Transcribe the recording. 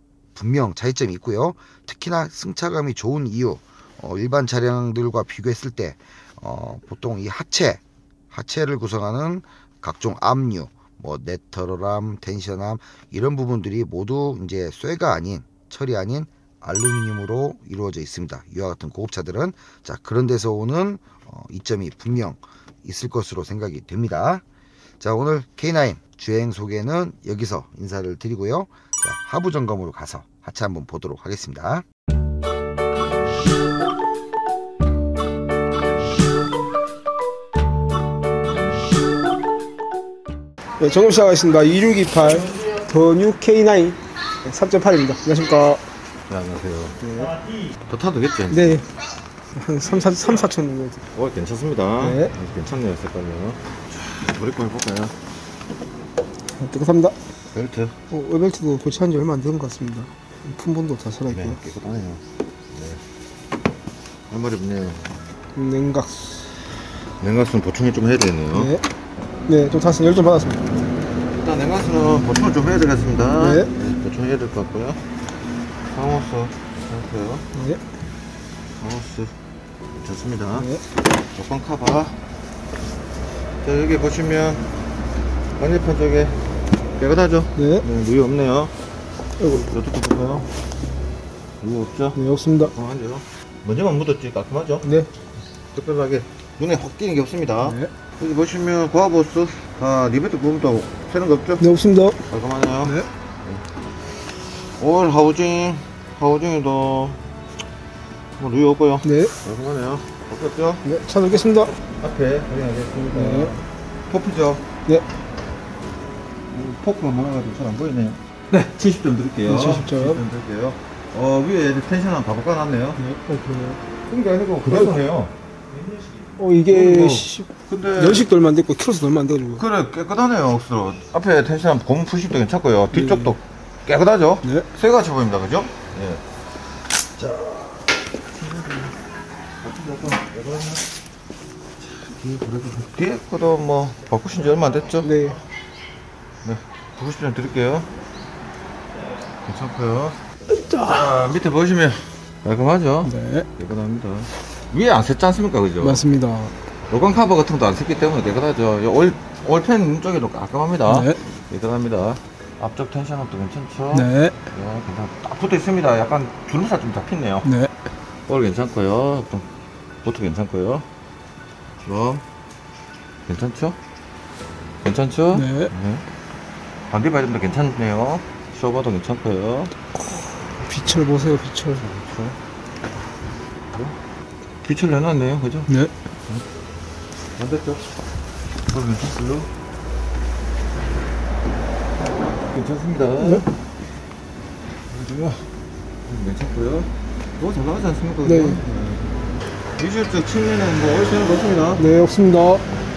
분명 차이점이 있고요. 특히나 승차감이 좋은 이유 어, 일반 차량들과 비교했을 때 어, 보통 이 하체 하체를 구성하는 각종 압류 뭐 네터럴암, 텐션암 이런 부분들이 모두 이제 쇠가 아닌 철이 아닌 알루미늄으로 이루어져 있습니다. 이와 같은 고급차들은 자 그런 데서 오는 어, 이점이 분명 있을 것으로 생각이 됩니다. 자 오늘 K9 주행 소개는 여기서 인사를 드리고요. 자 하부 점검으로 가서 하체 한번 보도록 하겠습니다. 네, 점검 시작하겠습니다. 2628 더뉴 K9 3.8입니다. 안녕하십니까. 네, 안녕하세요. 더 타도 되겠죠? 네. 한 3, 4, 3 4천 정도. 어, 괜찮습니다. 네. 괜찮네요, 색깔요. 브레이크 해볼까요? 깨끗합니다. 벨트. 어, 웨벨트도 교체한 지 얼마 안 된 것 같습니다. 품번도 다 살아있고요. 네, 깨끗하네요. 네. 할 말이 없네요. 냉각수. 냉각수는 보충을 좀 해야 되네요. 네. 네, 좀 탔으니 열좀 받았습니다. 일단 냉각수는 보충을 좀 해야 되겠습니다. 네. 보충해야 될 것 같고요. 상호스 상태요. 네. 상호스 좋습니다. 네. 조건 카바. 자, 여기 보시면 반대편 쪽에 깨끗하죠? 네. 네, 누이 없네요. 아이고, 이것도 보세요. 누이 없죠? 네, 없습니다. 어, 한죠. 먼저만 묻었지 깔끔하죠? 네. 특별하게 눈에 확 띄는 게 없습니다. 네. 여기 보시면 고아보스 아 리베트 부분도 새는 거 없죠? 네, 없습니다. 깔끔하네요. 네. 올 하우징 하우징에도 뭐 누이 없고요. 네. 깔끔하네요. 없었죠? 네. 차 넣겠습니다. 앞에 확인하겠습니다. 네. 포프죠? 네. 포크가 많아가지고 잘 안 보이네요. 네, 70점 드릴게요. 네, 70점. 드릴게요. 어, 위에 텐션 한다 바꿔 놨네요. 네. 어, 그래요. 그러니까 해도 그대로네요. 어, 이게 뭐, 시- 근데 연식도 얼마 안 됐고, 키로수도 얼마 안 돼가지고. 그래 깨끗하네요 억수로 앞에 텐션 고무 푸싱도 괜찮고요 뒤쪽도 깨끗하죠 네. 새같이 보입니다 그죠 예. 뒤에 거도 뭐 바꾸신 지 얼마 안 됐죠 네. 네 90점 드릴게요 괜찮고요 자 밑에 보시면 깔끔하죠 네. 깨끗합니다 위에 안 샜지 않습니까 그죠 맞습니다. 로건 카버 같은 것도 안 샜기 때문에 깨끗하죠. 이 올, 올펜 쪽에도 깔끔합니다. 네. 깨끗합니다. 앞쪽 텐션업도 괜찮죠? 네. 네, 괜찮. 딱 붙어 있습니다. 약간 주름살 좀 잡혔네요. 네. 볼 괜찮고요. 좀 보트 괜찮고요. 좀 괜찮죠? 괜찮죠? 네. 반대 바이점도 괜찮네요. 쇼버도 괜찮고요. 빛을 보세요, 빛을. 빛을 내놨네요, 그죠? 네. 반대쪽. 이거 괜찮고요. 괜찮습니다. 네. 그죠? 괜찮고요. 뭐 잘 나가지 않습니까? 네. 그죠? 미술적 측면은 뭐 어디서는 없습니다. 네, 없습니다.